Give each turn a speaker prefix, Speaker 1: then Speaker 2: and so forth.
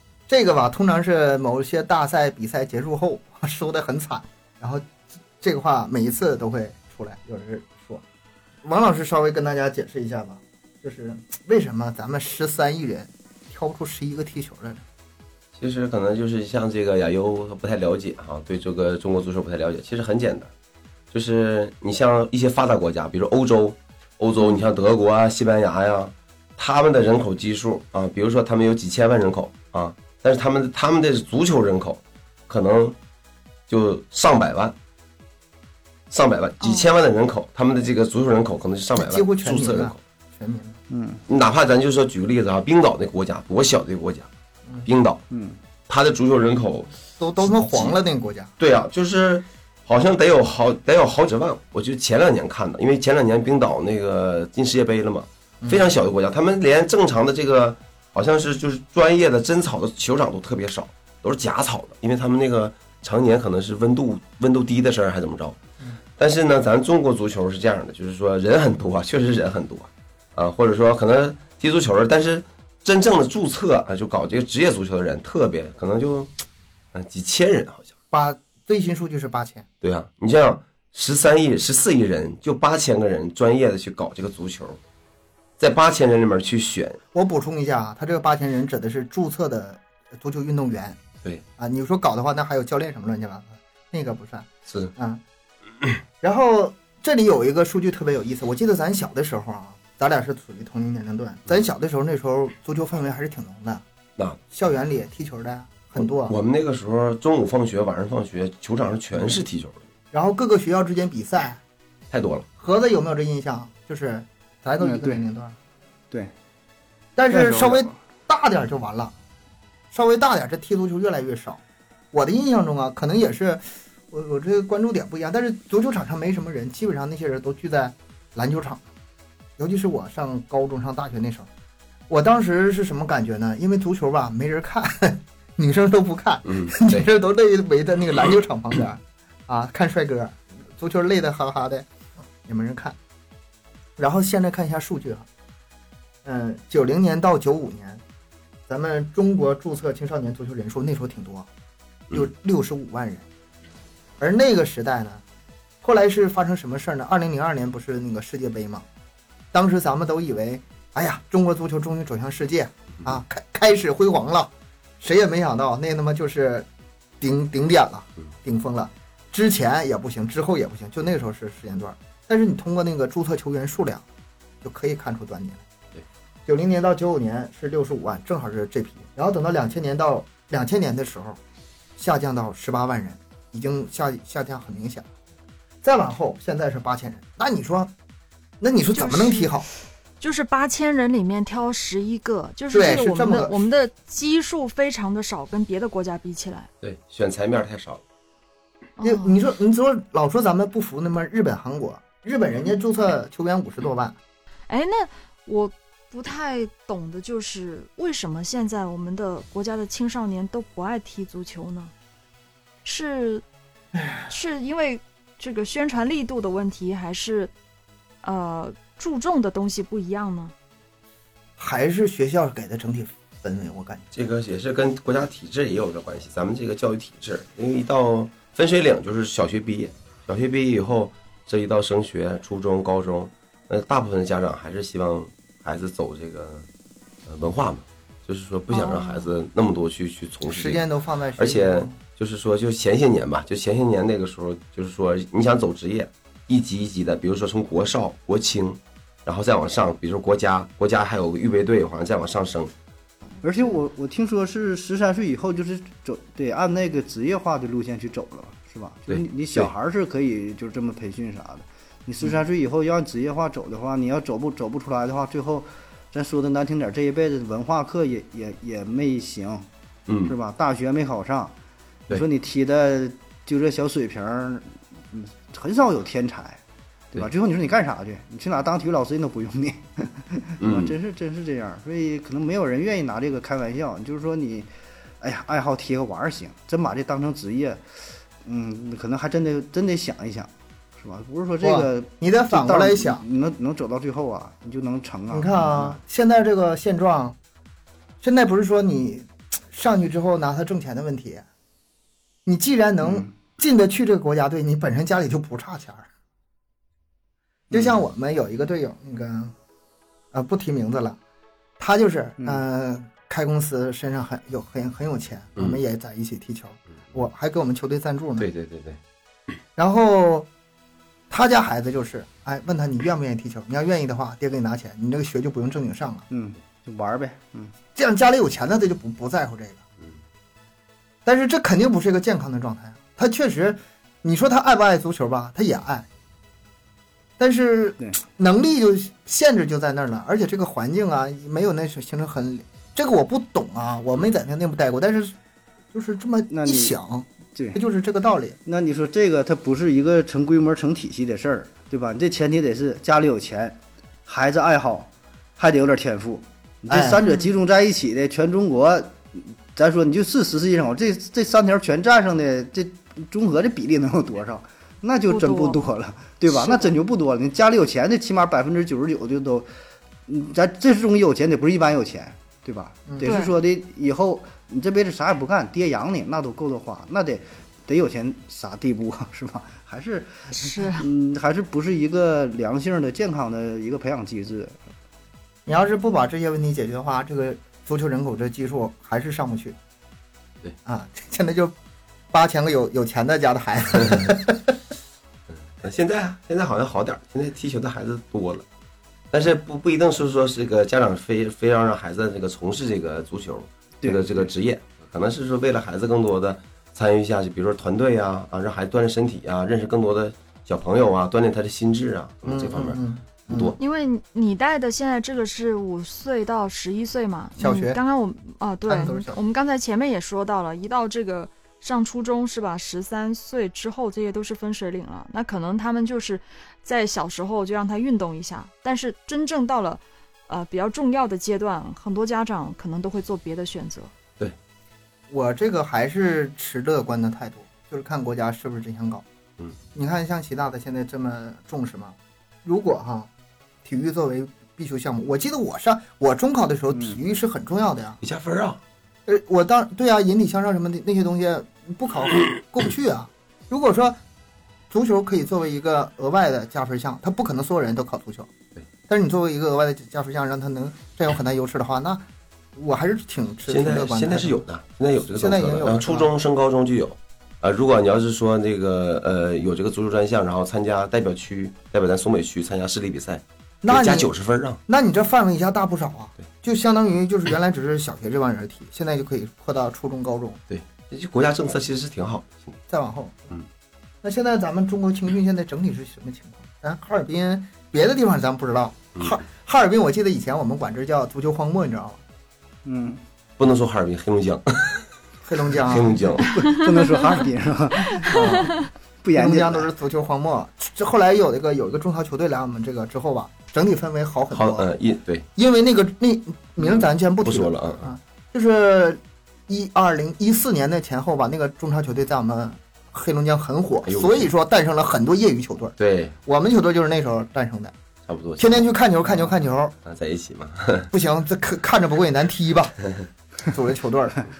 Speaker 1: 这个吧，通常是某些大赛比赛结束后 输得很惨，然后这个话每一次都会出来有人说。王老师稍微跟大家解释一下吧，就是为什么咱们十三亿人挑不出十一个踢球的人？
Speaker 2: 其实可能就是像这个亚优他不太了解哈、对这个中国足球不太了解。其实很简单，就是你像一些发达国家，比如欧洲，欧洲你像德国啊、西班牙呀、他们的人口基数啊，比如说他们有几千万人口啊，但是他们他们的足球人口可能就上百万。上百万、几千万的人口，他们的这个足球人口可能是上百万，
Speaker 1: 哦几乎全
Speaker 2: 注
Speaker 1: 民
Speaker 2: 册人
Speaker 1: 了
Speaker 2: 口。
Speaker 1: 全民
Speaker 3: 嗯
Speaker 2: 哪怕咱就说举个例子啊，冰岛那国家多小的一个国家
Speaker 1: 嗯，
Speaker 2: 冰岛
Speaker 3: 嗯，
Speaker 2: 它的足球人口
Speaker 1: 都都他妈黄了那个国家，
Speaker 2: 对啊，就是好像得有好得有好几万。我就前两年看的，因为前两年冰岛那个进世界杯了嘛，非常小的国家，他们连正常的这个好像是就是专业的真草的球场都特别少，都是假草的，因为他们那个常年可能是温度温度低的事儿还怎么着。但是呢，咱中国足球是这样的，就是说人很多啊，确实人很多啊，或者说可能踢足球的，但是真正的注册啊，就搞这个职业足球的人特别可能就，啊几千人好像。
Speaker 1: 八最新数据是八千，
Speaker 2: 对啊，你像十三亿、十四亿人，就八千个人专业的去搞这个足球，在八千人里面去选，
Speaker 1: 我补充一下啊，他这个八千人指的是注册的足球运动员。
Speaker 2: 对
Speaker 1: 啊，你说搞的话，那还有教练什么乱七八糟，那个不算。
Speaker 2: 是
Speaker 1: 啊，然后这里有一个数据特别有意思，我记得咱小的时候啊，咱俩是属于同龄年龄段。
Speaker 3: 嗯
Speaker 1: 咱小的时候那时候足球氛围还是挺浓的，
Speaker 2: 那
Speaker 1: 校园里踢球的很多，
Speaker 2: 我们那个时候中午放学，晚上放学，球场上全是踢球的，
Speaker 1: 然后各个学校之间比赛。
Speaker 2: 太多了。
Speaker 1: 盒子有没有这印象？就是咱都一
Speaker 3: 嗯
Speaker 1: 个
Speaker 3: 对
Speaker 1: 年龄段，
Speaker 3: 对，
Speaker 1: 但
Speaker 3: 那
Speaker 1: 是
Speaker 3: 时候
Speaker 1: 稍微
Speaker 3: 有
Speaker 1: 大点儿就完了，稍微大点儿，这踢足球越来越少。我的印象中啊，可能也是我我这个关注点不一样，但是足球场上没什么人，基本上那些人都聚在篮球场，尤其是我上高中、上大学那时候，我当时是什么感觉呢？因为足球吧没人看， 女生都不看，
Speaker 2: 嗯，
Speaker 1: 女
Speaker 2: 对，
Speaker 1: 生都累围在那个篮球场旁边儿啊看帅哥，足球累得哈哈的，也没人看。然后现在看一下数据啊，嗯，九零年到九五年，咱们中国注册青少年足球人数那时候挺多，有六十五万人。而那个时代呢，后来是发生什么事儿呢？二零零二年不是那个世界杯嘛，当时咱们都以为，哎呀，中国足球终于走向世界啊，开开始辉煌了，谁也没想到那他妈就是顶顶点了
Speaker 2: 嗯，
Speaker 1: 顶峰了。之前也不行，之后也不行，就那个时候是时间段儿。但是你通过那个注册球员数量，就可以看出端倪来。
Speaker 2: 对，
Speaker 1: 九零年到九五年是六十五万，正好是这批。然后等到两千年到两千年的时候，下降到十八万人，已经下下降很明显了。再往后，现在是八千人。那你说，那你说怎么能踢好？
Speaker 4: 就是八千人里面挑十一个，就是
Speaker 1: 对
Speaker 4: 这
Speaker 1: 是
Speaker 4: 个我们
Speaker 1: 这么
Speaker 4: 的
Speaker 1: 个
Speaker 4: 我们的基数非常的少，跟别的国家比起来，
Speaker 2: 对，选材面太少了。
Speaker 1: 你
Speaker 4: 嗯
Speaker 1: 你说你说老说咱们不服那么日本、韩国，日本人家注册球员五十多万，
Speaker 4: 哎，那我不太懂的就是为什么现在我们的国家的青少年都不爱踢足球呢？是是因为这个宣传力度的问题，还是呃注重的东西不一样呢？
Speaker 1: 还是学校给的整体氛围，我感觉。
Speaker 2: 这个也是跟国家体制也有着关系，咱们这个教育体制，因为一到分水岭就是小学毕业，小学毕业以后，这一到升学、初中、高中，那大部分的家长还是希望孩子走这个呃文化嘛，就是说不想让孩子那么多去去从事、这
Speaker 1: 时
Speaker 2: 个。
Speaker 1: 间都放在学习，
Speaker 2: 而且就是说，就前些年吧，就前些年那个时候，就是说你想走职业，一级一级的，比如说从国少、国青，然后再往上，比如说国家，国家还有个预备队，好像再往上升。
Speaker 3: 而且我我听说是十三岁以后就是走得按那个职业化的路线去走了，是吧？就是你
Speaker 2: 对
Speaker 3: 你小孩儿是可以就是这么培训啥的，你十三岁以后要按职业化走的话，你要走不走不出来的话，最后咱说的难听点儿，这一辈子文化课也也也没行，
Speaker 2: 嗯
Speaker 3: 是，吧？大学没考上，你
Speaker 2: 对
Speaker 3: 说你踢的就这小水平儿，嗯，很少有天才，对吧？
Speaker 2: 对
Speaker 3: 最后你说你干啥去？你去哪当体育老师人都不用你。啊，
Speaker 2: 嗯，
Speaker 3: 真是真是这样，所以可能没有人愿意拿这个开玩笑。就是说你，哎呀，爱好踢个玩儿行，真把这当成职业，嗯，可能还真得真得想一想，是吧？不是说这个
Speaker 1: 你得反过来想，，
Speaker 3: 你能能走到最后啊，你就能成啊。
Speaker 1: 你看
Speaker 2: 嗯
Speaker 1: 啊，，现在这个现状，现在不是说你上去之后拿他挣钱的问题，你既然能
Speaker 3: 嗯
Speaker 1: 进得去这个国家队，你本身家里就不差钱儿。就像我们有一个队友，那个，呃，不提名字了，他就是，
Speaker 3: 嗯
Speaker 1: 呃，开公司，身上很有很很有钱，我
Speaker 2: 嗯
Speaker 1: 们也在一起踢球，
Speaker 2: 嗯
Speaker 1: 我还给我们球队赞助呢。
Speaker 2: 对对对对，
Speaker 1: 然后他家孩子就是，哎，问他你愿不愿意踢球？你要愿意的话，爹给你拿钱，你这个学就不用正经上了。
Speaker 3: 嗯，就玩儿呗，嗯，
Speaker 1: 这样家里有钱的他就不不在乎这个。
Speaker 2: 嗯，
Speaker 1: 但是这肯定不是一个健康的状态啊。他确实，你说他爱不爱足球吧，他也爱，但是
Speaker 3: 对
Speaker 1: 能力就限制就在那儿了，而且这个环境啊，没有那是形成很，这个我不懂啊，我没在那那部待过，但是就是这么
Speaker 3: 那
Speaker 1: 一
Speaker 3: 你
Speaker 1: 想，
Speaker 3: 对
Speaker 1: 它。就是这个道理。
Speaker 3: 那你说这个它不是一个成规模、成体系的事儿，对吧？你这前提得是家里有钱，孩子爱好，还得有点天赋。你这
Speaker 1: 哎
Speaker 3: 三者集中在一起的，全中国，咱说你就是十世界上这这三条全占上的，这综合的比例能有多少？那就真不
Speaker 4: 不
Speaker 3: 多了，对吧
Speaker 4: 是？的
Speaker 3: 那真就不多了。你家里有钱的，起码百分之九十九就都，嗯咱这中有钱得不是一般有钱，对吧？
Speaker 1: 嗯
Speaker 3: 得是
Speaker 4: 对
Speaker 3: 说的以后你这辈子啥也不干，爹养你那都够得花，那得得有钱啥地步啊，是吧？还是
Speaker 4: 是
Speaker 3: 嗯，还是不是一个良性的、健康的一个培养机制？
Speaker 1: 你要是不把这些问题解决的话，这个足球人口这基数还是上不去。
Speaker 2: 对
Speaker 1: 啊，现在就八千个有有钱的家的孩子，
Speaker 2: 呃现在啊现在好像好点儿，现在踢球的孩子多了，但是不不一定是说是个家长非非要让孩子这个从事这个足球这个
Speaker 3: 对
Speaker 2: 这个职业，可能是说为了孩子更多的参与一下，就比如说团队啊啊，让孩子锻炼身体啊，认识更多的小朋友啊，锻炼他的心智啊，可能这方面
Speaker 1: 嗯
Speaker 2: 很多。
Speaker 4: 因为你你带的现在这个是五岁到十一岁嘛，
Speaker 1: 小学
Speaker 4: 嗯刚刚我们啊，对
Speaker 1: 按理都是小，学
Speaker 4: 我们刚才前面也说到了，一到这个上初中是吧，十三岁之后这些都是分水岭了。那可能他们就是在小时候就让他运动一下，但是真正到了呃比较重要的阶段，很多家长可能都会做别的选择。
Speaker 1: 我这个还是持乐观的态度，就是看国家是不是真想搞。
Speaker 2: 嗯，
Speaker 1: 你看像习大大现在这么重视吗？如果哈，体育作为必修项目，我记得我上我中考的时候，
Speaker 3: 嗯
Speaker 1: 体育是很重要的呀。
Speaker 2: 得加分啊，
Speaker 1: 呃，我当对啊，引体向上什么的那些东西不 考过不去啊。如果说足球可以作为一个额外的加分项，他不可能所有人都考足球
Speaker 2: 对。
Speaker 1: 但是你作为一个额外的加分项，让他能占有很大优势的话，那我还是挺持
Speaker 2: 现
Speaker 1: 挺
Speaker 2: 在
Speaker 1: 乐观的。
Speaker 2: 现在是有的，现在有这个
Speaker 1: 现
Speaker 2: 政
Speaker 1: 在已
Speaker 2: 策
Speaker 1: 经有
Speaker 2: 的，
Speaker 1: 了
Speaker 2: 然后
Speaker 1: 是吧
Speaker 2: 初中升高中就有。啊，如果你要是说那个呃有这个足球专项，然后参加代表区代表咱松北区参加市里比赛，
Speaker 1: 那
Speaker 2: 得加
Speaker 1: 你
Speaker 2: 九十分啊，
Speaker 1: 那你这范围一下大不少啊
Speaker 2: 对，
Speaker 1: 就相当于就是原来只是小学这帮人踢，现在就可以扩到初中、高中，
Speaker 2: 这国家政策其实是挺好的。
Speaker 1: 再往后。
Speaker 2: 嗯，
Speaker 1: 那现在咱们中国青训现在整体是什么情况？咱哈尔滨别的地方咱不知道，
Speaker 2: 嗯
Speaker 1: 哈哈尔滨我记得以前我们管这叫足球荒漠，你知道吗？
Speaker 3: 嗯，
Speaker 2: 不能说哈尔滨，黑龙江，
Speaker 1: 黑龙江啊，
Speaker 2: 黑龙 江，
Speaker 3: 不不能说哈尔滨是吧？
Speaker 1: 啊
Speaker 3: 不
Speaker 1: 黑
Speaker 3: 严
Speaker 1: 龙
Speaker 3: 谨
Speaker 1: 江都是足球荒漠。这后来有一个有一个中超球队来我们这个之后吧，整体氛围好很
Speaker 2: 好，
Speaker 1: 多，
Speaker 2: 嗯，一对，
Speaker 1: 因为那个那名儿咱先不
Speaker 2: 不
Speaker 1: 提
Speaker 2: 说了啊，
Speaker 1: 啊，就是一二零一四年的前后吧，那个中超球队在我们黑龙江很火
Speaker 2: 哎，呦
Speaker 1: 所以说诞生了很多业余球队。
Speaker 2: 对，
Speaker 1: 我们球队就是那时候诞生的，
Speaker 2: 差不多，
Speaker 1: 天天去看球，看球，看球，
Speaker 2: 啊在一起嘛，
Speaker 1: 不行，这看看着不过瘾，咱踢 吧，组了球队了。